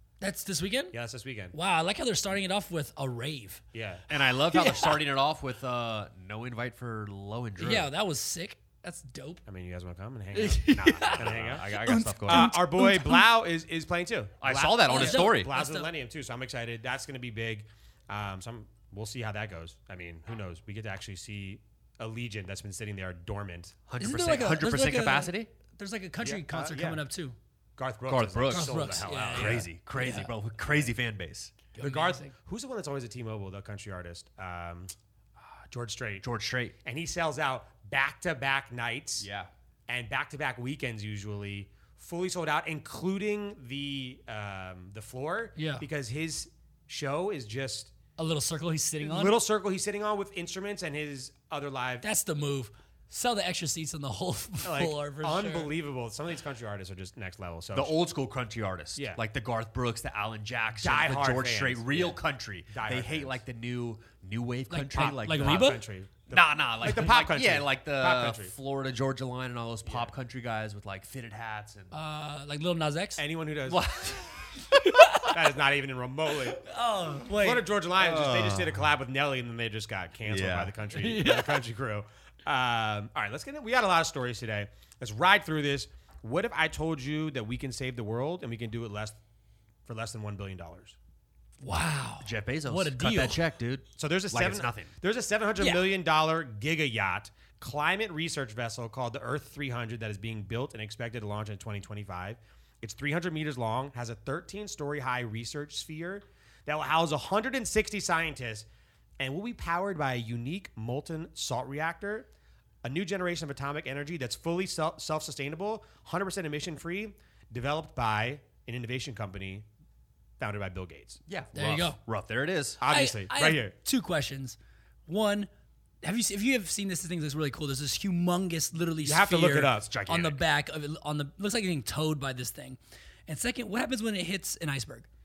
That's this weekend? Yeah, that's this weekend. Wow, I like how they're starting it off with a rave. Yeah. And I love how they're starting it off with uh, no invite for Low and Mm. Drew. Yeah, that was sick. That's dope. I mean, you guys want to come and hang out? nah, gonna hang out. I got, I got stuff going. Uh, on. our boy Blau is is playing too. I Blau- saw that on Yeah. his story. Blau's That's at dope. Millennium too, so I'm excited. That's going to be big. Um, so I'm, we'll see how that goes. I mean, who knows? We get to actually see a legion that's been sitting there dormant. Hundred Isn't there percent. like a- Hundred there's percent like a- capacity. There's like a country Yeah, uh, concert yeah. coming up too. Garth Brooks. Garth is Brooks. sold Garth Brooks, The hell yeah, out. yeah. Crazy, crazy, bro. Crazy fan base. The Garth. Amazing. Who's the one that's always at T-Mobile? The country artist, um, ah, George Strait. George Strait. And he sells out back to back nights. Yeah. And back to back weekends usually fully sold out, including the um, the floor. Yeah. Because his show is just A little circle he's sitting on. little circle he's sitting on with instruments and his other live. That's the move. Sell the extra seats on the whole like, floor for sure. unbelievable. Some of these country artists are just next level. So The old school country artists, Yeah. like the Garth Brooks, the Alan Jackson, Die the hard George Strait, fans, real yeah. country. Die they hard hate fans. like the new new wave country, pop- like like the- pop Reba? country. The- nah, nah, like, the pop like- country. yeah, Pop like the country. Florida Georgia line and all those pop country guys with like fitted hats and Uh, like Little Nas X. Anyone who does that is not even remotely. Oh wait, Florida Georgia Lions just they just did a collab with Nelly and then they just got canceled uh. Yeah. by the country by the country crew. Um, all right, let's get in. We got a lot of stories today. Let's ride through this. What if I told you that we can save the world and we can do it less for less than one billion dollars? wow. Jeff Bezos. What a cut deal. that check, dude. So there's a Like seven, it's nothing. There's a seven hundred Yeah. million dollar giga yacht climate research vessel called the Earth 300 that is being built and expected to launch in 2025. It's 300 meters long, has a 13 story high research sphere that will house 160 scientists, and will be powered by a unique molten salt reactor, a new generation of atomic energy that's fully self sustainable, 100% emission free, developed by an innovation company founded by Bill Gates. Yeah, There you rough, go. Rough. There it is. I- Obviously, I right have here. Two questions. One, have you se- if you have seen this? This thing looks really cool. There's this humongous, literally. You have to look sphere it up. It's on the gigantic. back of it. On the looks like it's getting towed by this thing. And second, what happens when it hits an iceberg?